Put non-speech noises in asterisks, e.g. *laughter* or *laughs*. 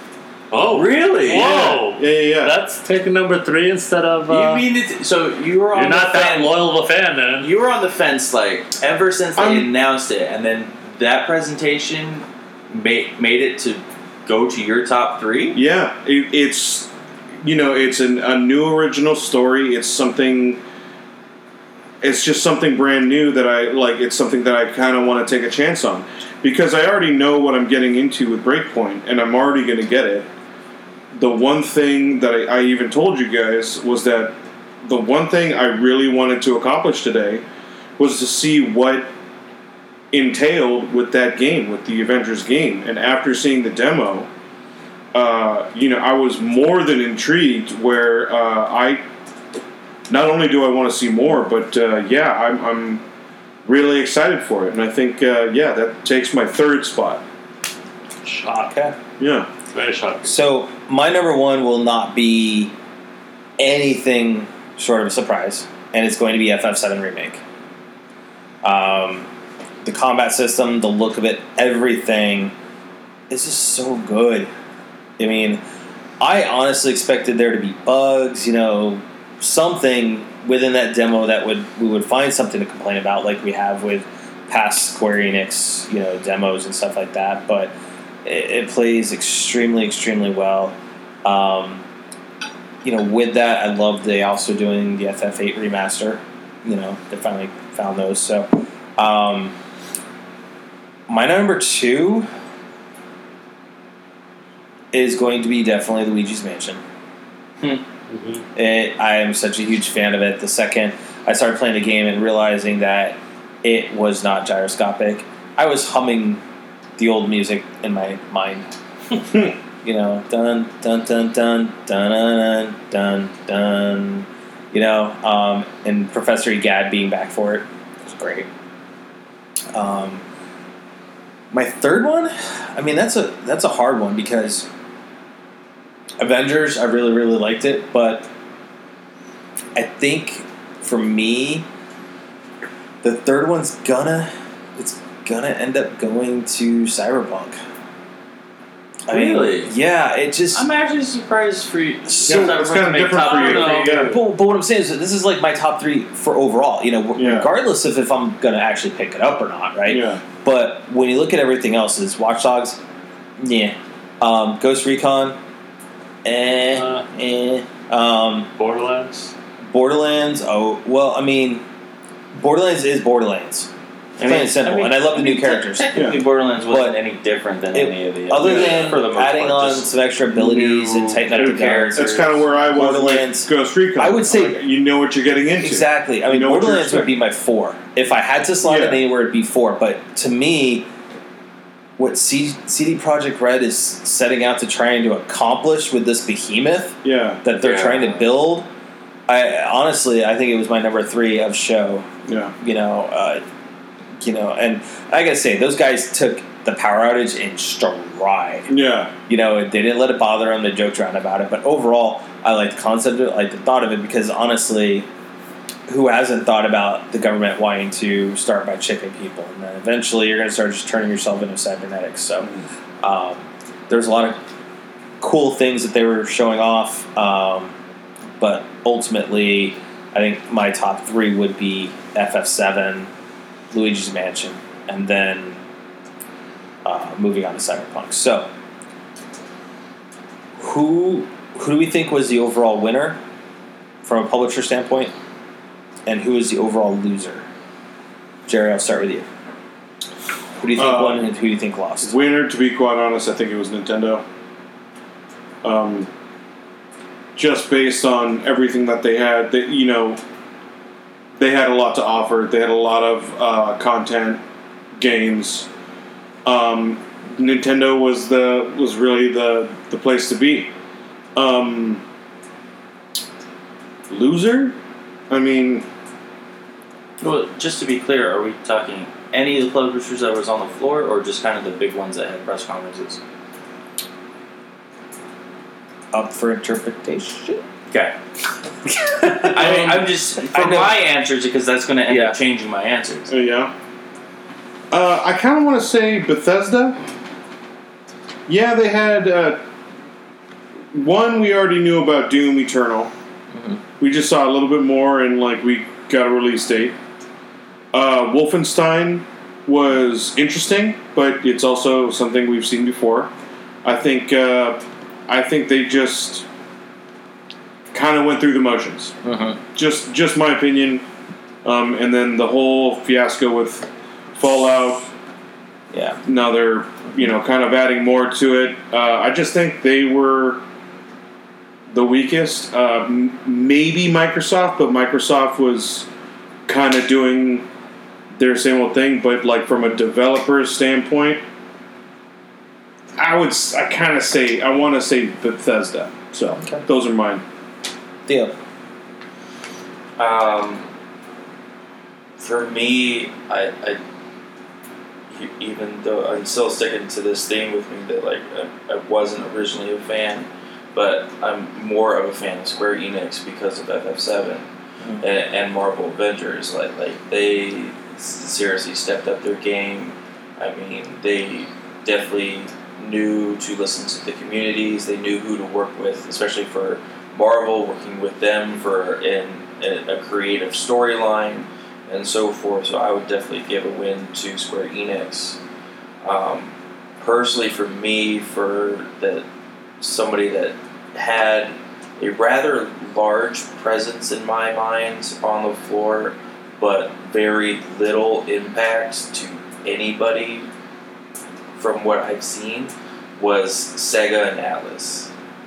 Oh, really? Whoa. Yeah, yeah, yeah. That's taking number three instead of. you Uh, mean it? So you were on you're not the that fence. loyal of a fan, then. You were on the fence, like ever since they I'm- announced it, and then that presentation made made it to go to your top three. Yeah, it, it's you know it's an, a new original story. It's something. It's just something brand new that I like. It's something that I kind of want to take a chance on, because I already know what I'm getting into with Breakpoint, and I'm already going to get it. The one thing that I, I even told you guys was that the one thing I really wanted to accomplish today was to see what entailed with that game, with the Avengers game. And after seeing the demo, uh, you know, I was more than intrigued. Where uh, I not only do I want to see more, but uh, yeah, I'm, I'm really excited for it. And I think, uh, yeah, that takes my third spot. Shock. Okay. Yeah. Very shock. So my number one will not be anything short of a surprise, and it's going to be FF7 remake. Um, the combat system, the look of it, everything is just so good. I mean, I honestly expected there to be bugs, you know, something within that demo that would we would find something to complain about, like we have with past Square Enix, you know, demos and stuff like that. But it, it plays extremely, extremely well. Um, you know, with that, I love they also doing the FF8 remaster. You know, they finally found those. So, um, my number two is going to be definitely Luigi's Mansion. It, I am such a huge fan of it. The second I started playing the game and realizing that it was not gyroscopic, I was humming the old music in my mind. you know, dun dun dun dun dun dun dun dun. You know, um, and Professor Egad being back for it was great. Um, my third one, I mean, that's a that's a hard one because Avengers, I really really liked it, but I think for me, the third one's gonna it's gonna end up going to Cyberpunk. I mean, Really? yeah, it just I'm actually surprised for you. So- Yeah, it's kinda different top, for you. No, Yeah. But, but what I'm saying is that this is like my top three for overall. You know, w- Yeah. regardless of if I'm going to actually pick it up or not, right? Yeah. But when you look at everything else, is Watch Dogs, yeah, um, Ghost Recon, eh, Uh. eh, um, Borderlands. Borderlands. Oh, well, I mean, Borderlands is Borderlands. I Plain mean, and simple, I mean- and I love the new *laughs* *laughs* characters. Technically, Borderlands wasn't But any different than it- any of the Other others, than for the most adding part, on just- some extra abilities and new- tighten up new the characters, That's kind of where I was Borderlands. with Ghost Recon. I would say- Like, you know what you're getting into. Exactly. I mean, know what you're Borderlands would be my four. If I had to slot Yeah. it anywhere, it'd be four. But to me, what C- CD Project Red is setting out to trying to accomplish with this behemoth Yeah. that they're Yeah. trying to build, I honestly, I think it was my number three of show. Yeah. You know, uh, you know, and I gotta say, those guys took the power outage in stride Yeah. you know, they didn't let it bother them. They joked around about it, but overall, I like the concept of it, I like the thought of it, because honestly, who hasn't thought about the government wanting to start by chipping people, and then eventually you're going to start just turning yourself into cybernetics. So um, there's a lot of cool things that they were showing off, um, but ultimately, I think my top three would be FF7, Luigi's Mansion, and then uh, moving on to Cyberpunk. So who who do we think was the overall winner from a publisher standpoint, and who is the overall loser? Jerry, I'll start with you. Who do you think Uh, won and who do you think lost? Winner, to be quite honest, I think it was Nintendo. Um, just based on everything that they had, that you know, they had a lot to offer. They had a lot of uh, content, games. Um, Nintendo was the was really the the place to be. Um, loser, I mean, Well, just to be clear, are we talking any of the publishers that was on the floor, or just kind of the big ones that had press conferences? Up for interpretation. Okay. I mean, I'm just for know. my answers because that's going to end Yeah. up changing my answers. uh, yeah. Uh, I kind of want to say Bethesda. Yeah, they had uh, one we already knew about Doom Eternal. We just saw a little bit more, and like we got a release date. Uh, Wolfenstein was interesting, but it's also something we've seen before. I think uh, I think they just kind of went through the motions. Just just my opinion, um, and then the whole fiasco with Fallout Yeah. now they're you know kind of adding more to it. Uh, I just think they were the weakest. Uh, m- maybe Microsoft, but Microsoft was kind of doing their same old thing. But like from a developer standpoint, I would s- I kind of say I want to say Bethesda. So Okay. those are mine. Theo. Um, for me, I, I e- even though I'm still sticking to this theme with me that like I, I wasn't originally a fan, but I'm more of a fan of Square Enix because of FF7 and, and Marvel Avengers. Like like they s- seriously stepped up their game. I mean, they definitely knew to listen to the communities. They knew who to work with, especially for Marvel, working with them for in, in a creative storyline and so forth. So I would definitely give a win to Square Enix. Um, personally, for me, for that somebody that had a rather large presence in my mind on the floor, but very little impact to anybody from what I've seen, was Sega and Atlas